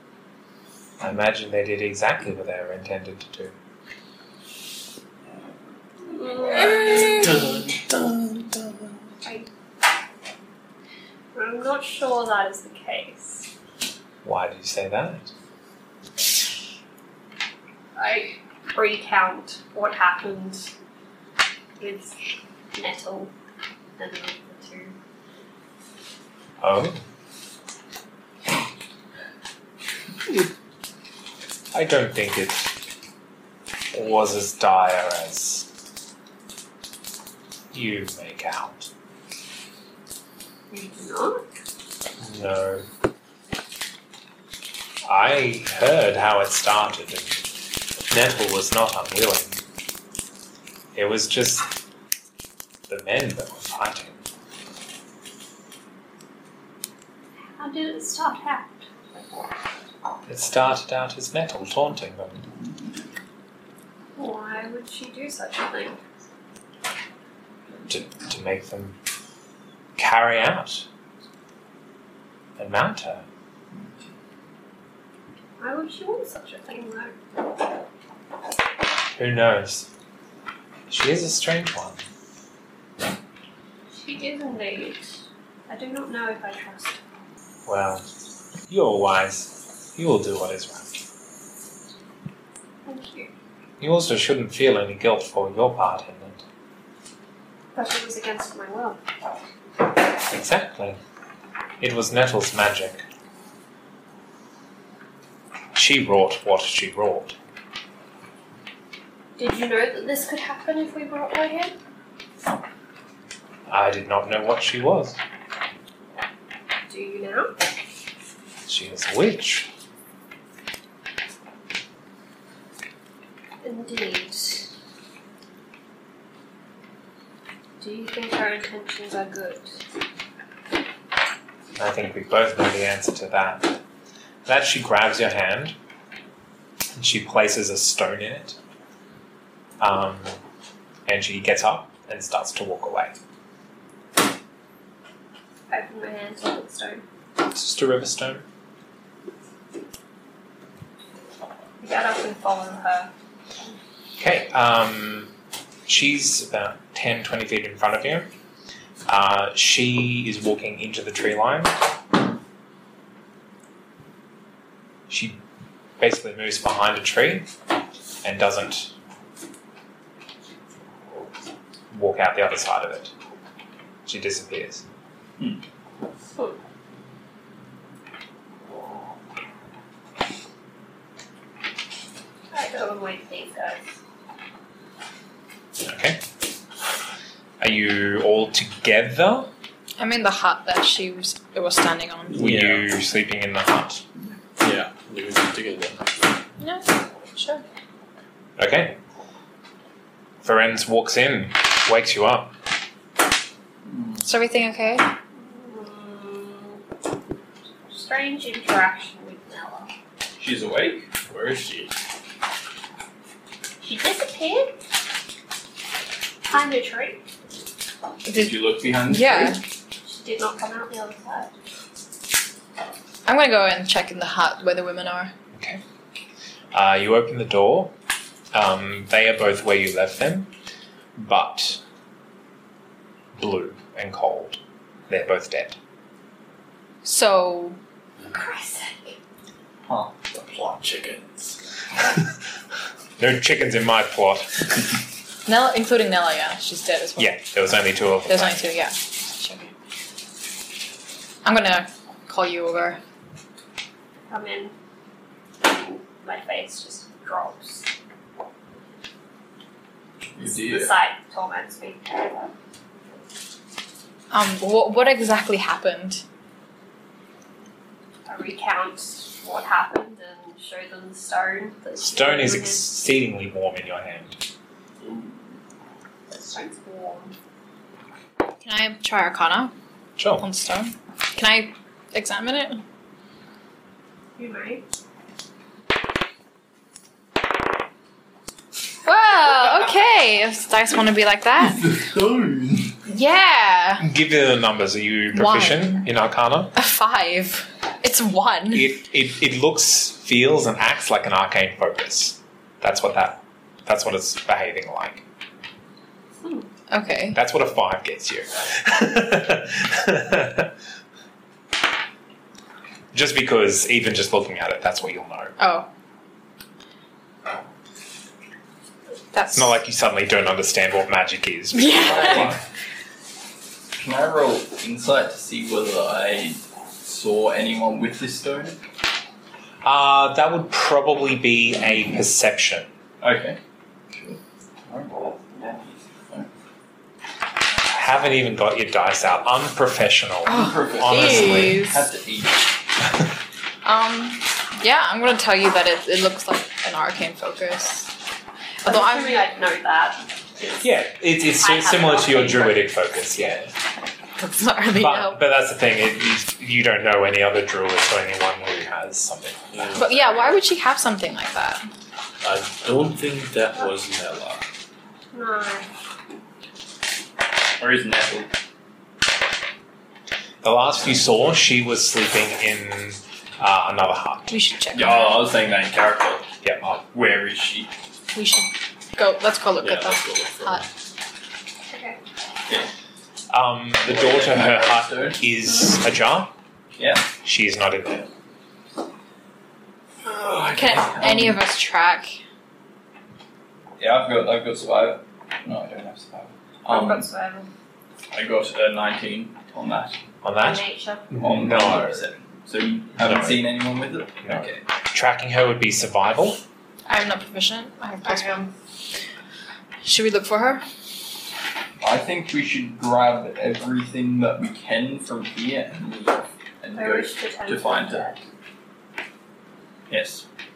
I imagine they did exactly what they were intended to do. I'm not sure that is the case. Why do you say that? I recount what happened with metal and the two. Oh. I don't think it was as dire as you make out. You do not? No. I heard how it started, and Nettle was not unwilling. It was just the men that were fighting. How did it start out? It started out as Nettle taunting them. Why would she do such a thing? to, to make them carry out and mount her. Why would she want such a thing though? Who knows? She is a strange one. She is indeed. I do not know if I trust her. Well, you're wise. You will do what is right. Thank you. You also shouldn't feel any guilt for your part in it. But it was against my will. Exactly. It was Nettle's magic. She wrought what she wrought. Did you know that this could happen if we brought her here? I did not know what she was. Do you now? She is a witch. Indeed. Do you think our intentions are good? I think we both know the answer to that. That she grabs your hand and she places a stone in it. Um, and she gets up and starts to walk away. Open my hand to the stone. It's just a river stone. I get up and follow her. Okay, um, she's about 10, 20 feet in front of you. Uh, she is walking into the tree line. She basically moves behind a tree and doesn't walk out the other side of it. She disappears. I go and wait for these guys. Okay. Are you all together? I'm in the hut that she was, it was standing on. Were Yeah. you sleeping in the hut? Yeah, we would be together. No, sure. Okay. Ferenz walks in, wakes you up. Is everything okay? Mm, strange interaction with Nella. She's awake? Where is she? She disappeared? Behind a tree. Did you look behind the Yeah. tree? She did not come out the other side. I'm gonna go and check in the hut where the women are. Uh, you open the door. Um, they are both where you left them, but blue and cold. They're both dead. So, Christ's sake. Huh. The plot chickens. No chickens in my plot. Nella, including Nella, yeah, she's dead as well. Yeah, there was only two of them. There's only two, yeah. Sure. I'm gonna call you over. Come in. My face just drops. You The did. sight torments me. Um, what, what exactly happened? I recount what happened and show them the stone. That Stone is exceedingly warm in your hand. The stone's warm. Can I try Arcana Sure. on stone? Can I examine it? You may. Well, okay. If dice want to be like that, yeah. Give you the numbers. Are you proficient in Arcana? A five. It's one. It, it it looks, feels, and acts like an arcane focus. That's what that. That's what it's behaving like. Okay. That's what a five gets you. just because, even just looking at it, that's what you'll know. Oh. That's It's not like you suddenly don't understand what magic is. because Yeah. you're like, "Wow." Can I roll insight to see whether I saw anyone with this stone? Uh, that would probably be a perception. Okay. Sure. Haven't even got your dice out. Unprofessional. Oh. Perfect. Honestly. Jeez. Have to eat. Um, yeah, I'm gonna tell you that it, it looks like an arcane focus. Although I'm I'm assuming I'd know that. Yeah, it, it's I have similar to your nothing. druidic focus, yeah. that's not really But, help. but that's the thing, it, you, you don't know any other druid or anyone who has something. But yeah, why would she have something like that? I don't think that was Nella. No. Or is Nettle? The last you saw, she was sleeping in uh, another hut. We should check. on Yeah, I was saying that in character. Yep. Oh, where is she? her. We should go. Let's go look Yeah, at that's that. what we're hut. Okay. Um, the door to her hut is ajar. Yeah. She's not in there. Can any of us track? Yeah, I've got I've got survivor. No, I don't have survivor. I've got Um, survival. I got a 19 on that. On that? Nature. On Mm-hmm. No. perception. So you haven't No. seen anyone with it? No. Okay. Tracking her would be survival. I'm not proficient. I have plus I am. one. Should we look for her? I think we should grab everything that we can from here and leave and I go. wish to tend to find the her. dead. Yes.